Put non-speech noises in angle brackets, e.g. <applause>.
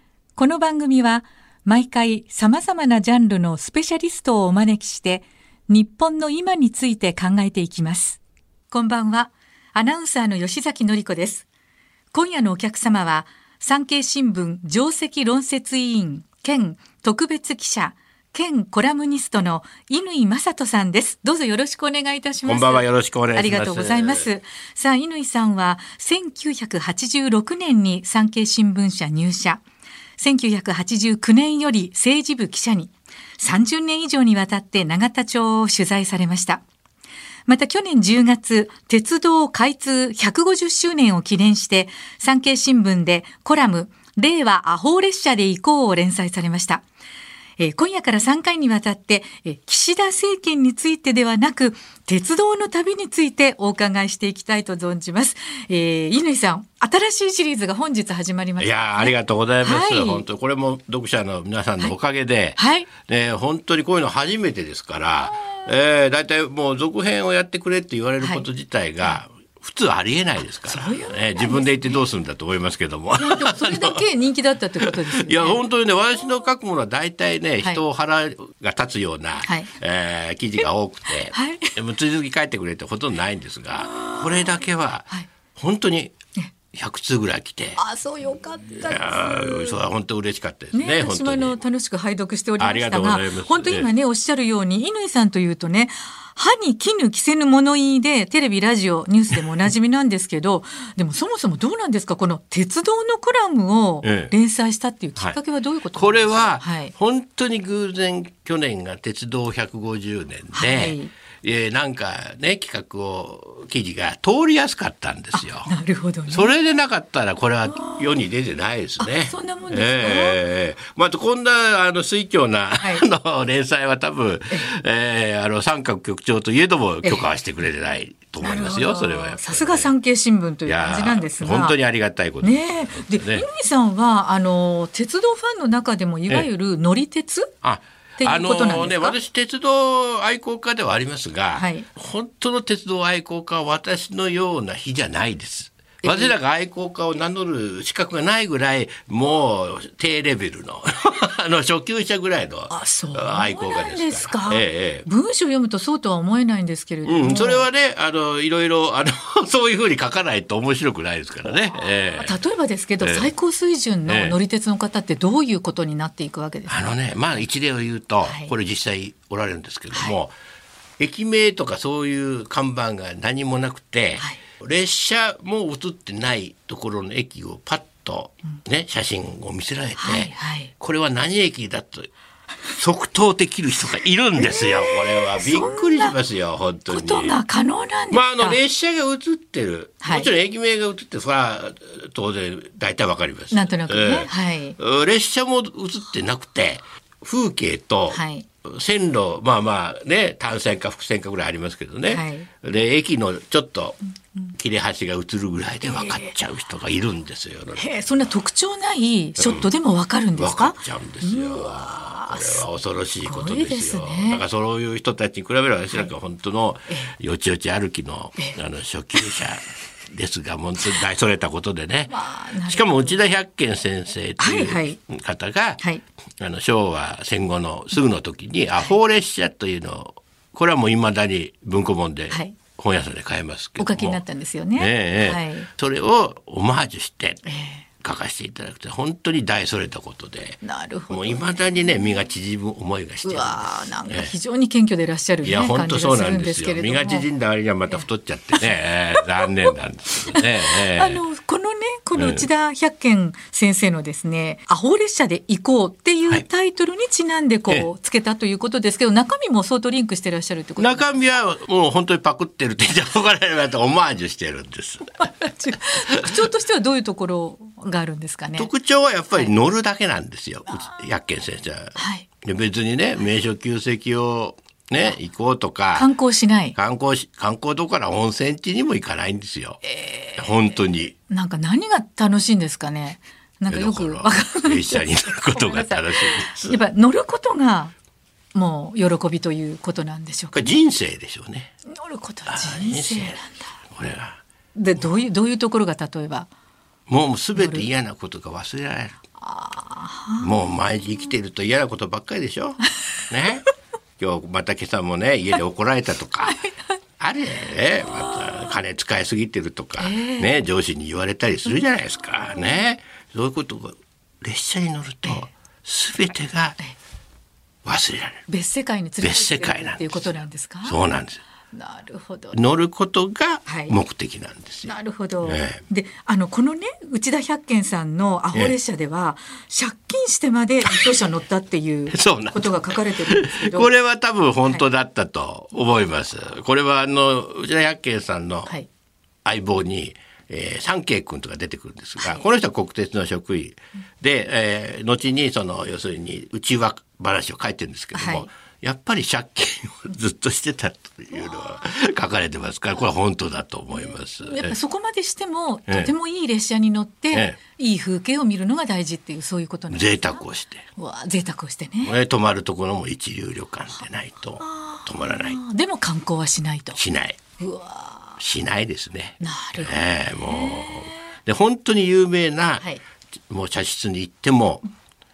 この番組は毎回様々なジャンルのスペシャリストをお招きして日本の今について考えていきます。こんばんは。アナウンサーの吉崎のり子です。今夜のお客様は産経新聞上席論説委員兼特別記者兼コラムニストの乾正人さんです。どうぞよろしくお願いいたします。こんばんは、よろしくお願いします。ありがとうございます。。さあ、乾さんは1986年に産経新聞社入社。1989年より政治部記者に30年以上にわたって永田町を取材されました。また去年10月、鉄道開通150周年を記念して、産経新聞でコラム、令和アホー列車で行こうを連載されました。えー今夜から3回にわたって、えー岸田政権についてではなく、鉄道の旅についてお伺いしていきたいと存じます。えー、乾さん、新しいシリーズが本日始まりまいす。やーありがとうございます。はい本当これも読者の皆さんのおかげで、はいね本当にこういうの初めてですから、えー、だいたいもう続編をやってくれって言われること自体が普通ありえないですから、ね自分で言ってどうするんだと思いますけども。でもそれだけ人気だったってことですよね。いや本当にね私の書くものは大体ね、はい人を腹が立つような、はいえー記事が多くて、はいでも追続き書いてくれってほとんどないんですがこれだけははい本当に100通ぐらい来て、あ、そうよかったです。あーそれは本当嬉しかったですねね本私も当あにの。楽しく拝読しておりまありしがたとうごがざいます本当に今ねおっしゃるように乾さんというとね歯に衣着せぬ物言いでテレビラジオニュースでもおなじみなんですけどでもそもそもどうなんですかこの鉄道のコラムをええ連載したっていうきっかけはどういうことなこれんですか、ははい本当に偶然去年が鉄道150年で、はいえーなんかね企画を記事が通りやすかったんですよ。なるほどねそれでなかったらこれは世に出てないですね。あそんなもんですかええええまあ、こんなあの水郷いな、あの連載は多分、ええあの三角局長といえども許可はしてくれてないと思いますよ。それはやっぱりねさすが産経新聞といいう感やじなんですが本当にありがたいことですねえでね乾さんはあの鉄道ファンの中でもいわゆる乗り鉄、あていうことなんですかあのね、私、鉄道愛好家ではありますが、はい本当の鉄道愛好家は私のような日じゃないです。私らが愛好家を名乗る資格がないぐらい、もう低レベルの、 <laughs> あの初級者ぐらいのあそう愛好家ですから。なんですか、ええええ文章を読むとそうとは思えないんですけれども、うん、それはね、あの、いろいろ、あの、 <laughs> そういうふうに書かないと面白くないですからね。ええ例えばですけど、ええ最高水準のええ乗り鉄の方ってどういうことになっていくわけですか、あのね、まあ一例を言うと、はいこれ実際おられるんですけども、駅名とかそういう看板が何もなくて、はい列車も映ってないところの駅をパッとね、写真を見せられて、はいはいこれは何駅だと即答できる人がいるんで <laughs> すよ。これはびっくりしますよ、本当こに。とが可能なんですまあ、か、あの列車が映ってる、はいもちろん駅名が映ってるそれは当然大体わかりますなんとなくねええはいうん列車も映ってなくて風景とはい線路、まあまあね単線か複線かぐらいありますけどね、はで駅のちょっと切れ端が映るぐらいで分かっちゃう人がいるんですよ、へえそんな特徴ないショットでもわかるんです分か、かっちゃうんですよ。これは恐ろしいことですすよ。ごいですねだからそういう人たちに比べれば私なんか本当のよちよち歩きのあの初級者ですが、本当に大それたことでね <laughs> まあなるほ。どしかも内田百軒先生とはいいう方がはい、あの昭和戦後のすぐの時にアホ列車というのを、これはもう未だに文庫本ではい本屋さんで買えますけどおも。書きになったんですよねええはい、それをオマージュしてえ書かせていただくと本当に大それたことでえなるほもどういまだにね身が縮む思いがしてうるんわーなんかええ非常に謙虚でいらっしゃる、ね、いや感本当じそがうすなるんんでですすけよれど身もが縮んだ割にはまた太っちゃって <laughs> ね、ええ残念なんですけどね、ええあのこのねこの内田百軒先生のですね「アホ列車で行こう」っていはういタイトルにちなんでこう、ええつけたということですけど中身も相当リンクしてらっしゃるってこと中身はもう本当にパクってるって言って怒られればとオマージュしてるんです特徴としてはどういうところがあるんですかね。特徴はやっぱり乗るだけなんですよ、百軒先生は、はいで別にね名所旧跡をね行こうとか観光しない観光し観光どころか温泉地にも行かないんですよ、本当に。なんか何が楽しいんですかねなんかよくわかんない一緒になるこ <laughs> とが楽しいです。やっぱ乗ることがもう喜びということなんでしょうこかれ人生でしょうね。乗ることは人生なんだこれが。でどういうどういうところが例えばもう全て嫌なことが忘れられる。もう毎日生きてると嫌なことばっかりでし <laughs> ょ。ね。今日また今朝もね家で怒られたとか。あれね、また金使いすぎてるとか、ね、上司に言われたりするじゃないですか。ね。そういうことが列車に乗ると全てが忘れられる。別世界に連れて行別世界るなっんですていうことなんですかそうなんです。なるほど乗ることがはい目的なんですよ。なるほど、えであのこのね内田百軒さんのアホ列車では、借金してまで列車に乗ったっていう <laughs> そうなんですことが書かれてるんですけどこれは多分本当だったと思います。これはあの内田百景さんのはい相棒に、えー三慶君とか出てくるんですが、この人は国鉄の職員で、えー後にその要するに内輪話を書いてるんですけども、はいやっぱり借金をずっとしてたというのは書かれてますからこれは本当だと思います。やっぱそこまでしても、ええとてもいい列車に乗って、えいい風景を見るのが大事っていうそういうことなんです贅か沢をして、うわ贅沢をしてね、えー泊まるところも一流旅館でないと泊まらないあーでも観光はしないとしないうわしないですね。ーなるほど、ええもうで本当に有名な、はいもう茶室に行っても